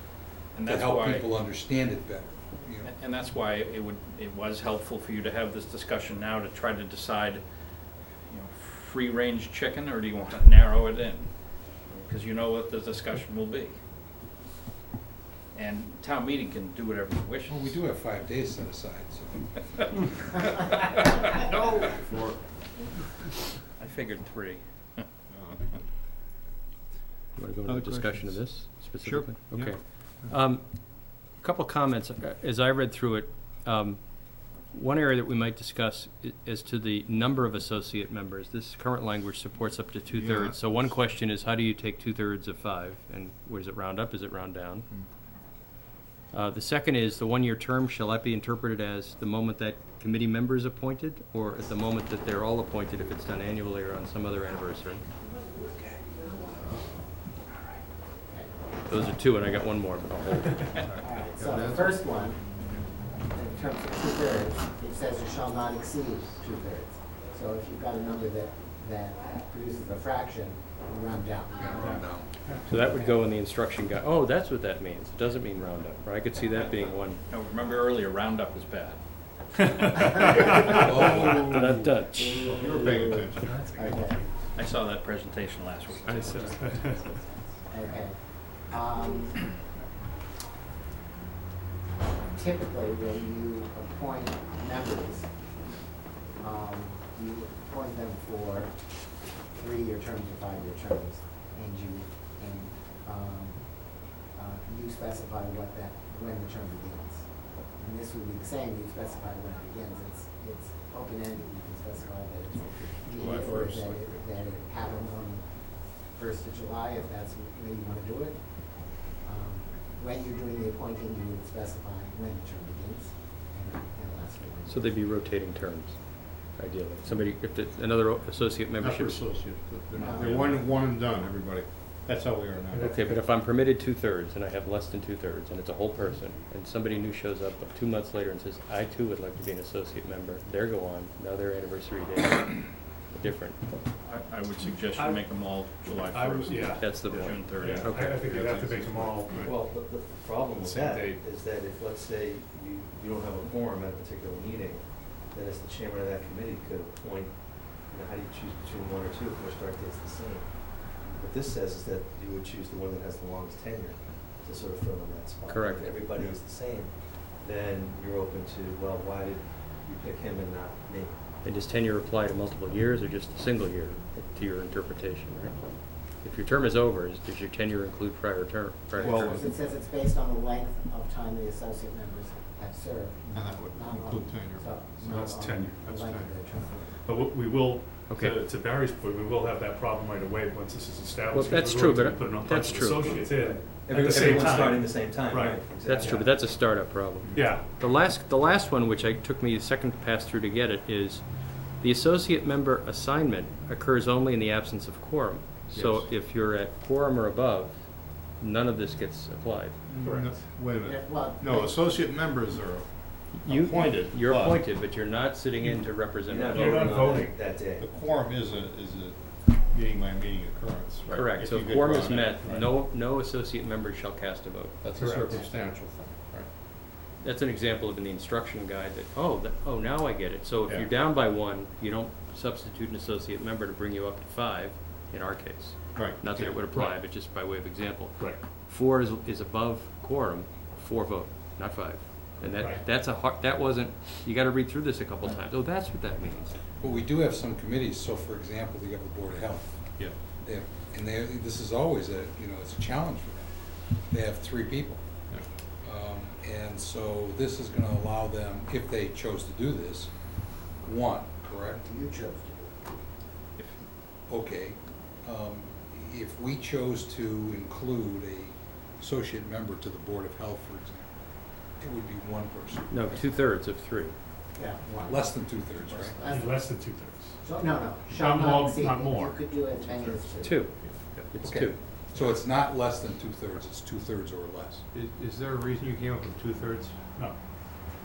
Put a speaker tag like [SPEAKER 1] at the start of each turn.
[SPEAKER 1] And
[SPEAKER 2] to
[SPEAKER 1] that's
[SPEAKER 2] help
[SPEAKER 1] why,
[SPEAKER 2] people understand it better, you know?
[SPEAKER 1] and that's why it would, it was helpful for you to have this discussion now to try to decide, you know, free-range chicken, or do you want to narrow it in? Because you know what the discussion will be. And town meeting can do whatever it wishes.
[SPEAKER 2] Well, we do have five days set aside, so.
[SPEAKER 1] No.
[SPEAKER 3] Four.
[SPEAKER 1] I figured three.
[SPEAKER 4] You want to go into
[SPEAKER 3] Other
[SPEAKER 4] a discussion of
[SPEAKER 3] questions?
[SPEAKER 4] this specifically?
[SPEAKER 3] yeah.
[SPEAKER 4] Okay. Um, a Couple comments, uh, as I read through it, um, one area that we might discuss i- is to the number of associate members. This current language supports up to two-thirds. So one question is, how do you take two-thirds of five? And where's it round up, is it round down?
[SPEAKER 3] Hmm.
[SPEAKER 4] Uh, The second is, the one-year term, shall that be interpreted as the moment that committee member is appointed? Or at the moment that they're all appointed, if it's done annually or on some other anniversary? Those are two, and I got one more, but I'll hold.
[SPEAKER 5] All right, so the first one, in terms of two-thirds, it says it shall not exceed two-thirds. So if you've got a number that, that produces a fraction, you round down.
[SPEAKER 2] No.
[SPEAKER 4] So that would go in the instruction guide. Oh, that's what that means. It doesn't mean roundup. Or I could see that being one.
[SPEAKER 1] Now, remember earlier, roundup is bad.
[SPEAKER 2] Oh,
[SPEAKER 4] Dun, dun, tsh.
[SPEAKER 3] You were paying attention.
[SPEAKER 5] Okay,
[SPEAKER 1] I saw that presentation last week.
[SPEAKER 3] I said.
[SPEAKER 5] okay. Um, Typically, when you appoint members, um, you appoint them for three-year terms or five-year terms, and you, and, um, uh, you specify what that, when the term begins. And this would be the same, you specify when it begins, it's, it's open-ended, you can specify that it's
[SPEAKER 1] July
[SPEAKER 5] immediate, or
[SPEAKER 1] first.
[SPEAKER 5] that it, that it happens on first of July, if that's the way you wanna do it. Um, When you're doing the appointing, you would specify when the term begins and, and lasts for one
[SPEAKER 4] So they'd be rotating terms, ideally. Somebody, if the- another o- associate
[SPEAKER 3] Not for
[SPEAKER 4] membership.
[SPEAKER 3] associates, but
[SPEAKER 5] No.
[SPEAKER 3] they're, they're one, one and done, everybody. That's how we are now.
[SPEAKER 4] Okay, but if I'm permitted two-thirds and I have less than two-thirds and it's a whole person, and somebody new shows up two months later and says, I too would like to be an associate member, they're go on, now their anniversary date is different.
[SPEAKER 1] I, I would suggest you make them all July
[SPEAKER 6] I would-
[SPEAKER 1] first.
[SPEAKER 6] yeah.
[SPEAKER 4] That's the point.
[SPEAKER 1] June thirtieth.
[SPEAKER 6] Yeah, I I think you'd have to make them all.
[SPEAKER 7] Well, but the problem with
[SPEAKER 3] Same
[SPEAKER 7] that
[SPEAKER 3] date.
[SPEAKER 7] is that if, let's say, you, you don't have a quorum at a particular meeting, then as the chairman of that committee could appoint, you know, how do you choose between one or two if their start date's the same? What this says is that you would choose the one that has the longest tenure to sort of fill in that spot.
[SPEAKER 4] Correct.
[SPEAKER 7] If everybody is the same, then you're open to, well, why did you pick him and not me?
[SPEAKER 4] And does tenure apply to multiple years or just a single year, to your interpretation, right? If your term is over, is- does your tenure include prior term? prior
[SPEAKER 3] Well,
[SPEAKER 4] terms?
[SPEAKER 5] Because it says it's based on the length of time the associate members have served.
[SPEAKER 3] And that would
[SPEAKER 5] not on-
[SPEAKER 3] include tenure.
[SPEAKER 5] so-
[SPEAKER 3] So
[SPEAKER 5] not
[SPEAKER 6] that's
[SPEAKER 5] on
[SPEAKER 6] tenure,
[SPEAKER 5] the
[SPEAKER 6] that's
[SPEAKER 5] length of
[SPEAKER 6] tenure.
[SPEAKER 5] their term.
[SPEAKER 6] But we- we will,
[SPEAKER 4] Okay.
[SPEAKER 6] to to Barry's point, we will have that problem right away once this is
[SPEAKER 4] Well,
[SPEAKER 6] established.
[SPEAKER 4] that's
[SPEAKER 6] because
[SPEAKER 4] true,
[SPEAKER 6] we're
[SPEAKER 4] but
[SPEAKER 6] putting a bunch
[SPEAKER 4] that's
[SPEAKER 6] of
[SPEAKER 4] true.
[SPEAKER 6] Associates in at
[SPEAKER 7] Every-
[SPEAKER 6] the same
[SPEAKER 7] Everyone's starting the
[SPEAKER 6] time.
[SPEAKER 7] same time,
[SPEAKER 6] Right.
[SPEAKER 7] right?
[SPEAKER 4] That's
[SPEAKER 7] Exactly.
[SPEAKER 4] true, but that's a startup problem.
[SPEAKER 6] Yeah,
[SPEAKER 4] The last, the last one, which I took me a second pass through to get it, is the associate member assignment occurs only in the absence of quorum. So if you're at quorum or above, none of this gets applied.
[SPEAKER 3] No,
[SPEAKER 6] correct.
[SPEAKER 3] Mm, Wait a
[SPEAKER 5] Yeah,
[SPEAKER 3] minute.
[SPEAKER 5] Well.
[SPEAKER 3] No, associate members are,
[SPEAKER 4] You-
[SPEAKER 3] Appointed,
[SPEAKER 4] You're
[SPEAKER 3] but-
[SPEAKER 4] appointed, but you're not sitting in to
[SPEAKER 7] You're
[SPEAKER 4] represent.
[SPEAKER 7] not
[SPEAKER 6] You're not
[SPEAKER 7] voting on
[SPEAKER 6] voting.
[SPEAKER 7] it that day.
[SPEAKER 3] the quorum is a, is a meeting by meeting occurrence, right?
[SPEAKER 4] Correct,
[SPEAKER 3] If
[SPEAKER 4] so
[SPEAKER 3] you
[SPEAKER 4] if
[SPEAKER 3] get
[SPEAKER 4] quorum is
[SPEAKER 3] drawn
[SPEAKER 4] met,
[SPEAKER 3] out, right.
[SPEAKER 4] no, no associate member shall cast a vote.
[SPEAKER 3] That's a
[SPEAKER 6] Correct.
[SPEAKER 3] circumstantial thing, right?
[SPEAKER 4] That's an example of in the instruction guide that, oh, that, oh, now I get it. So if
[SPEAKER 6] Yeah.
[SPEAKER 4] you're down by one, you don't substitute an associate member to bring you up to five, in our case.
[SPEAKER 3] Right.
[SPEAKER 4] Not that it would apply, but just by way of example.
[SPEAKER 6] Right.
[SPEAKER 4] Four is, is above quorum, four vote, not five. And that,
[SPEAKER 6] Right.
[SPEAKER 4] that's a hard, that wasn't, you gotta read through this a couple times. Oh, that's what that means.
[SPEAKER 2] But we do have some committees, so for example, we have the Board of Health.
[SPEAKER 6] Yeah.
[SPEAKER 2] They have, and they, this is always a, you know, it's a challenge for them. They have three people. Um, And so this is gonna allow them, if they chose to do this, one, correct?
[SPEAKER 5] You chose to do it.
[SPEAKER 2] Okay. Um, If we chose to include a associate member to the Board of Health, for example, it would be one person.
[SPEAKER 4] No, two-thirds of three.
[SPEAKER 5] Yeah. one.
[SPEAKER 2] Less than two-thirds, right?
[SPEAKER 5] That's-
[SPEAKER 6] Less than two-thirds.
[SPEAKER 5] So, no, no, shall
[SPEAKER 6] Not
[SPEAKER 5] not
[SPEAKER 6] more,
[SPEAKER 5] exceed,
[SPEAKER 6] not
[SPEAKER 5] you
[SPEAKER 6] more.
[SPEAKER 5] could do it ten years too.
[SPEAKER 4] Two, it's
[SPEAKER 2] Okay.
[SPEAKER 4] two.
[SPEAKER 2] So it's not less than two-thirds, it's two-thirds or less.
[SPEAKER 3] Is, is there a reason you came up with two-thirds?
[SPEAKER 6] No.
[SPEAKER 7] Oh.